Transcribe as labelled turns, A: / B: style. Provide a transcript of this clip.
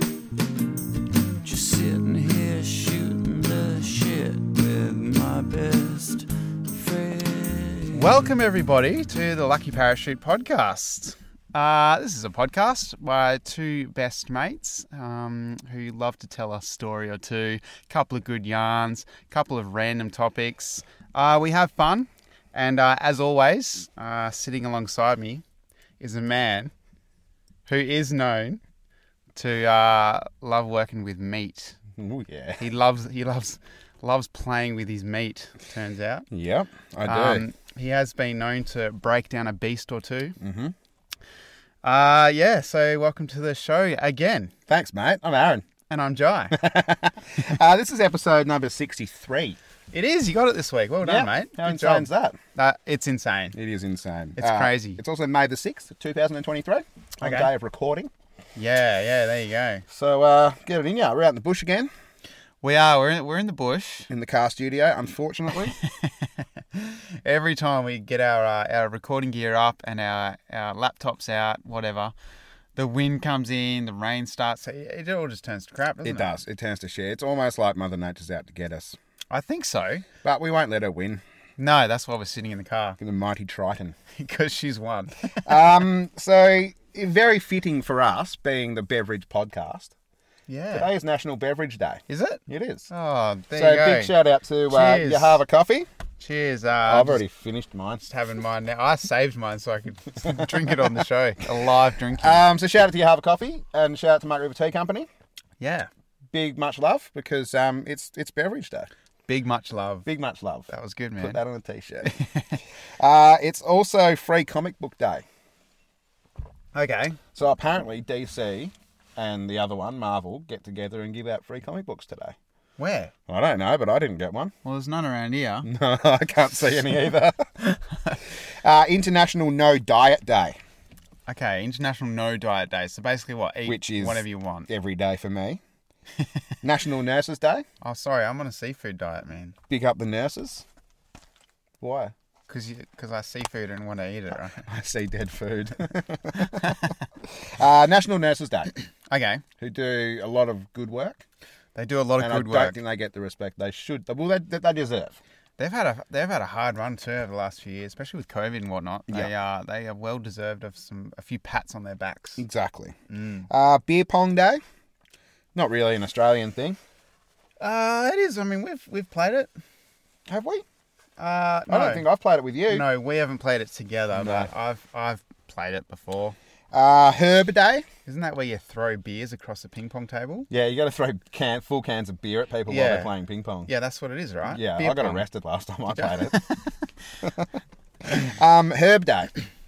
A: Just sitting here shooting the shit with my best friend.
B: Welcome, everybody, to the Lucky Parachute Podcast. Uh, this is a podcast by two best mates um, who love to tell us a story or two, a couple of good yarns, a couple of random topics. Uh, we have fun, and uh, as always, uh, sitting alongside me is a man who is known to uh, love working with meat.
C: Oh yeah.
B: He loves he loves loves playing with his meat. Turns out.
C: Yep, I do.
B: Um, he has been known to break down a beast or 2 Mm-hmm. Uh, yeah, so welcome to the show again.
C: Thanks, mate. I'm Aaron.
B: And I'm Jai.
C: Uh, this is episode number 63.
B: it is, you got it this week. Well done, mate.
C: How
B: Good
C: insane
B: job.
C: is that?
B: Uh, it's insane.
C: It is insane. Uh,
B: It's crazy.
C: It's also May the 6th, 2023, on the
B: Okay.
C: day of recording.
B: Yeah, yeah, there you go.
C: So uh, get it in ya. We're out in the bush again,
B: We are, we're in, we're in the bush.
C: in the car studio, unfortunately.
B: Every time we get our, uh, our recording gear up and our, our laptops out, whatever, the wind comes in, the rain starts. It, it all just turns to crap, doesn't it?
C: it does. It turns to shit. It's almost like Mother Nature's out to get us.
B: I think so.
C: But we won't let her win.
B: No, that's why we're sitting in the car,
C: The mighty Triton.
B: because she's won.
C: um, so, very fitting for us, being the beverage podcast.
B: yeah.
C: Today is National Beverage Day.
B: Is it?
C: It is.
B: Oh, there
C: so
B: you go.
C: big shout out to uh,
B: Cheers.
C: Yahava Coffee.
B: Cheers. Uh,
C: I've
B: I'm
C: already finished mine.
B: just having mine now. I saved mine so I could drink it on the show. Uh, A live drinking.
C: Um, so shout out to Yahava Coffee and shout out to Mike River Tea Company.
B: yeah.
C: Big much love because um, it's it's beverage day.
B: Big much love.
C: Big much love.
B: That was good,
C: Put
B: man.
C: that on a t-shirt. uh, it's also free comic book day.
B: Okay.
C: So apparently DC and the other one, Marvel, get together and give out free comic books today.
B: Where? Mm.
C: I don't know, but I didn't get one.
B: Well, there's none around here.
C: No, I can't see any either. uh, International No Diet Day,
B: Okay. International No Diet Day. So basically, what? Eat
C: which is
B: whatever you want.
C: every day for me. National Nurses Day.
B: Oh, sorry. I'm on a seafood diet, man.
C: big up the nurses. Why?
B: Because because I see food and want to eat it, right?
C: I see dead food. uh, National Nurses Day,
B: Okay.
C: who do a lot of good work,
B: They do a lot of
C: and I
B: good
C: don't
B: work.
C: think they get the respect they should. Well, they, that they deserve.
B: They've had a they've had a hard run too over the last few years, especially with COVID and whatnot. They are they are well deserved of some a few pats on their backs.
C: Exactly. Uh, beer pong day, not really an Australian thing,
B: Uh, it is. I mean, we've we've played it.
C: have we?
B: Uh,
C: I don't think I've played it with you.
B: No, we haven't played it together, but I've I've played it before.
C: Uh, herb day.
B: Isn't that where you throw beers across the ping pong table?
C: Yeah, you got to throw can, full cans of beer at people while
B: Yeah.
C: they're playing ping pong.
B: Yeah, that's what it is, right?
C: Yeah,
B: Beer
C: I got
B: pong.
C: arrested last time I played it. um, herb day,